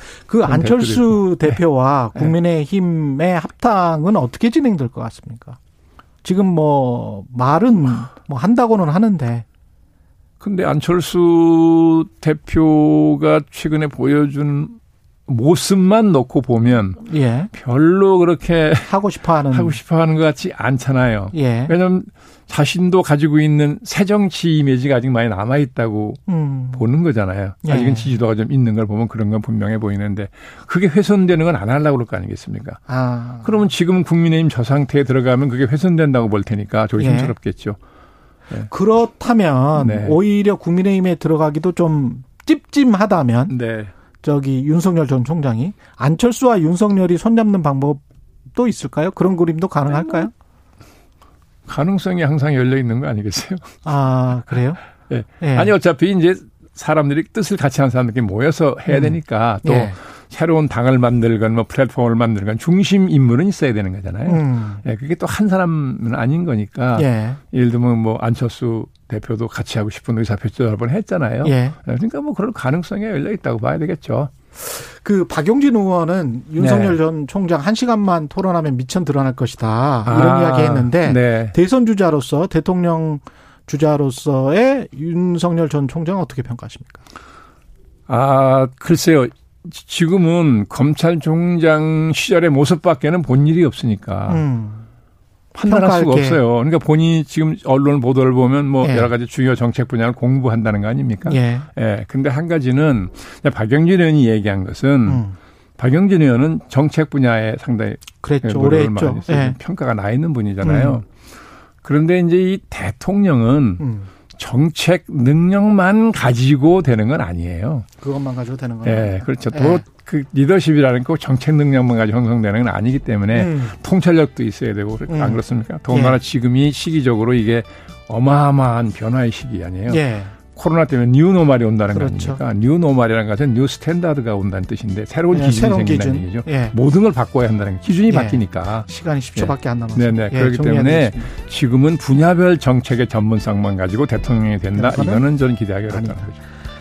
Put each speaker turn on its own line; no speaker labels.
그 안철수 대표와 네. 국민의힘의 합당은 어떻게 진행될 것 같습니까? 지금 뭐 말은 뭐 한다고는 하는데
근데 안철수 대표가 최근에 보여준 모습만 놓고 보면 예. 별로 그렇게
하고 싶어하는
하고 싶어하는 것 같지 않잖아요. 예. 왜냐하면 자신도 가지고 있는 새 정치 이미지가 아직 많이 남아 있다고 음. 보는 거잖아요. 예. 아직은 지지도가 좀 있는 걸 보면 그런 건 분명해 보이는데 그게 훼손되는 건 안 하려고 그럴 거 아니겠습니까? 아. 그러면 지금 국민의힘 저 상태에 들어가면 그게 훼손된다고 볼 테니까 조심스럽겠죠.
네. 그렇다면 네. 오히려 국민의힘에 들어가기도 좀 찝찝하다면 네. 저기 윤석열 전 총장이 안철수와 윤석열이 손잡는 방법도 있을까요? 그런 그림도 가능할까요?
가능성이 항상 열려 있는 거 아니겠어요?
아 그래요?
예. 네. 아니 어차피 이제 사람들이 뜻을 같이 하는 사람들이 모여서 해야 음. 되니까 또 예. 새로운 당을 만들건 뭐 플랫폼을 만들건 중심 인물은 있어야 되는 거잖아요. 음. 예, 그게 또 한 사람은 아닌 거니까. 예. 예를 들면 뭐 안철수 대표도 같이 하고 싶은 의사표시 여러 번 했잖아요. 예. 예. 그러니까 뭐 그런 가능성이 열려 있다고 봐야 되겠죠.
그 박용진 의원은 윤석열 네. 전 총장 한 시간만 토론하면 미천 드러날 것이다 이런 아, 이야기 했는데 네. 대선 주자로서 대통령 주자로서의 윤석열 전 총장 어떻게 평가하십니까?
아 글쎄요 지금은 검찰총장 시절의 모습밖에는 본 일이 없으니까 음. 판단할 수가 없어요. 그러니까 본인이 지금 언론 보도를 보면 뭐 예. 여러 가지 주요 정책 분야를 공부한다는 거 아닙니까? 예. 예. 근데 한 가지는 박영진 의원이 얘기한 것은 음. 박영진 의원은 정책 분야에 상당히
그랬죠. 오래 했죠.
예. 평가가 나 있는 분이잖아요. 음. 그런데 이제 이 대통령은 음. 정책 능력만 가지고 되는 건 아니에요.
그것만 가지고 되는 건
네, 아니에요. 그렇죠. 네. 또그 리더십이라는 거 정책 능력만 가지고 형성되는 건 아니기 때문에 음. 통찰력도 있어야 되고 음. 안 그렇습니까? 더군다나 예. 지금이 시기적으로 이게 어마어마한 변화의 시기 아니에요. 예. 코로나 때문에 뉴노말이 온다는 그렇죠. 거 아닙니까? 뉴노말이라는 것은 뉴 스탠다드가 온다는 뜻인데 새로운 예, 기준이 새로운 생긴다는 기준. 얘기죠. 예. 모든 걸 바꿔야 한다는 기준이 예. 바뀌니까
시간이 10초밖에 안 남았어요.
네네. 예, 그렇기 때문에 되겠습니다. 지금은 분야별 정책의 전문성만 가지고 대통령이 된다. 이거는 저는 기대하기 어렵다는 거죠.